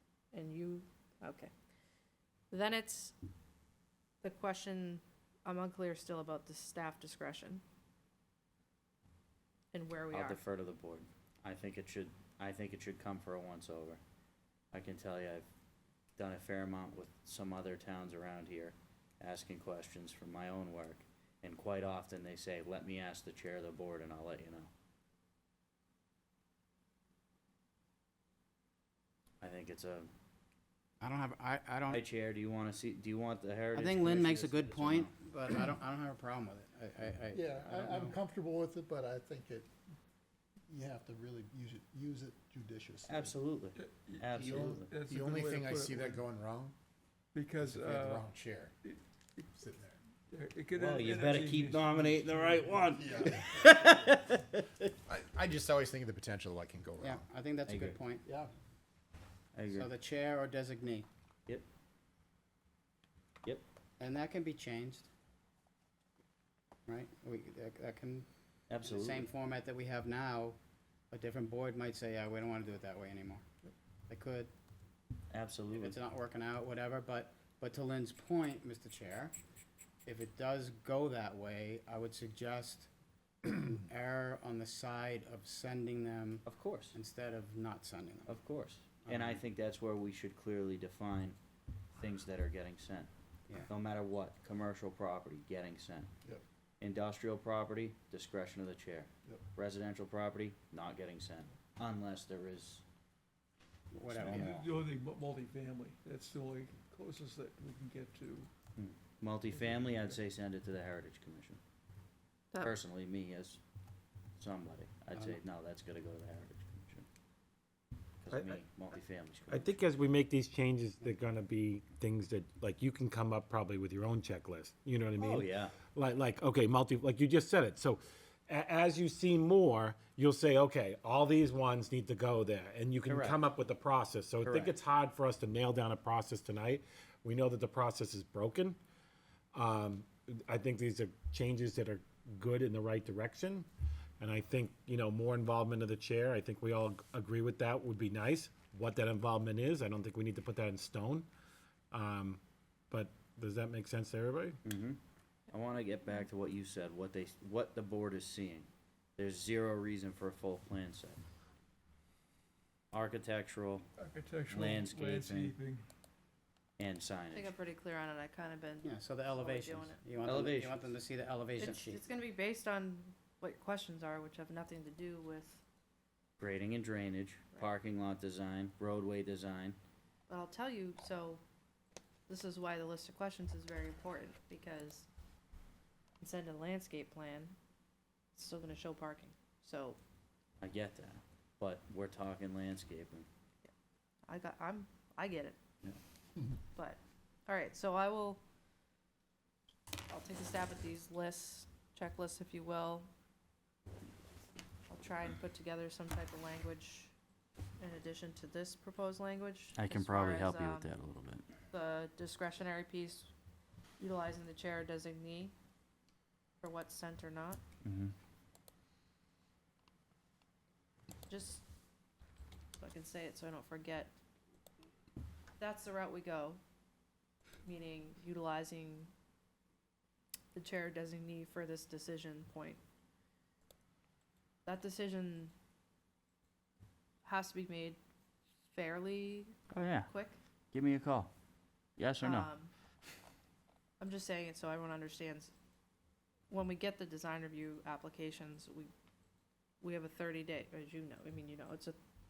and you, okay. Then it's the question, I'm unclear still about the staff discretion. And where we I'll are. defer to the board. I think it should, I think it should come for a once-over. I can tell you, I've done a fair amount with some other towns around here, asking questions from my own work. And quite often, they say, let me ask the chair of the board and I'll let you know. I think it's a, I don't have, I, I hi, don't, Chair, do you wanna see, do you want the I Heritage think Lynn makes a Commission good to see this or point, not? but I don't, I don't have a problem with it. I, I, I. Yeah, I don't I, I'm know. comfortable with it, but I think it, you have to really use it, use it judiciously. Absolutely, absolutely. That's a The good only way to thing I put it, see Lynn, that going wrong is Because, if we had the uh, wrong chair it- sitting there. it could. Well, end you up better being keep just- nominating the right one. I, I just always think of the potential that can go wrong. Yeah, I think that's I a good agree. point. Yeah, I agree. So the chair or designee, Yep. Yep. and that can be changed. Right, we, that, that can, the Absolutely. same format that we have now, a different board might say, yeah, we don't wanna do it that way anymore. They could, if Absolutely. it's not working out, whatever, but, but to Lynn's point, Mr. Chair, if it does go that way, I would suggest err on the side of sending them Of course. instead of not sending them. Of course. And Uh-huh. I think that's where we should clearly define things that are getting sent. Yeah. No matter what, commercial property, getting sent. Yep. Industrial property, discretion of the chair. Yep. Residential property, not getting sent, unless there is, Whatever, Stone yeah. wall. The only thing, mu- multifamily, that's the only closest that we can get to. multifamily, I'd say send it to the Heritage Commission. That- Personally, me as somebody, I'd say, Um, no, that's gotta go to the Heritage Commission. I- Cause me, multifamily's. I think as we make these changes, they're gonna be things that, like, you can come up probably with your own checklist, you know what I mean? Oh, yeah. Like, like, okay, multi, like you just said it, so a- as you see more, you'll say, okay, all these ones need to go there, and you can Correct. come up with the process, so I think Correct. it's hard for us to nail down a process tonight. We know that the process is broken. Um, I think these are changes that are good in the right direction, and I think, you know, more involvement of the chair, I think we all ag- agree with that would be nice. What that involvement is, I don't think we need to put that in stone. Um, but does that make sense to everybody? Mm-hmm. I want to get back to what you said, what they, what the board is seeing. There's zero reason for a full plan set. Architectural Architectural, Landscaping. landscaping. and I think signage. I'm pretty clear on it. I kind of been, Yeah, so the how we're doing elevations. it. You want them, you Elevations. want them to see the elevation it's, sheet. it's gonna be based on what your questions are, which have nothing to do with Grading and drainage, parking lot design, roadway design. But I'll tell you, so, this is why the list of questions is very important, because instead of landscape plan, it's still gonna show parking. So, I get that, but we're talking landscaping. I got, I'm, I get it. Yeah. But, alright, so I will, I'll take a stab at these lists, checklists if you will. I'll try and put together some type of language in addition to this proposed language. as far as, um, that a little bit. the discretionary piece, utilizing the chair designee for what's sent or not, Mm-hmm. just so I can say it so I don't forget. That's the route we go, meaning utilizing the chair designee for this decision point. That decision has to be made fairly Oh, yeah, quick. give me a call. Yes Um, I'm just saying it so everyone understands. When we get the design review applications, we, we have a thirty day, as you know, I mean, you know, it's a,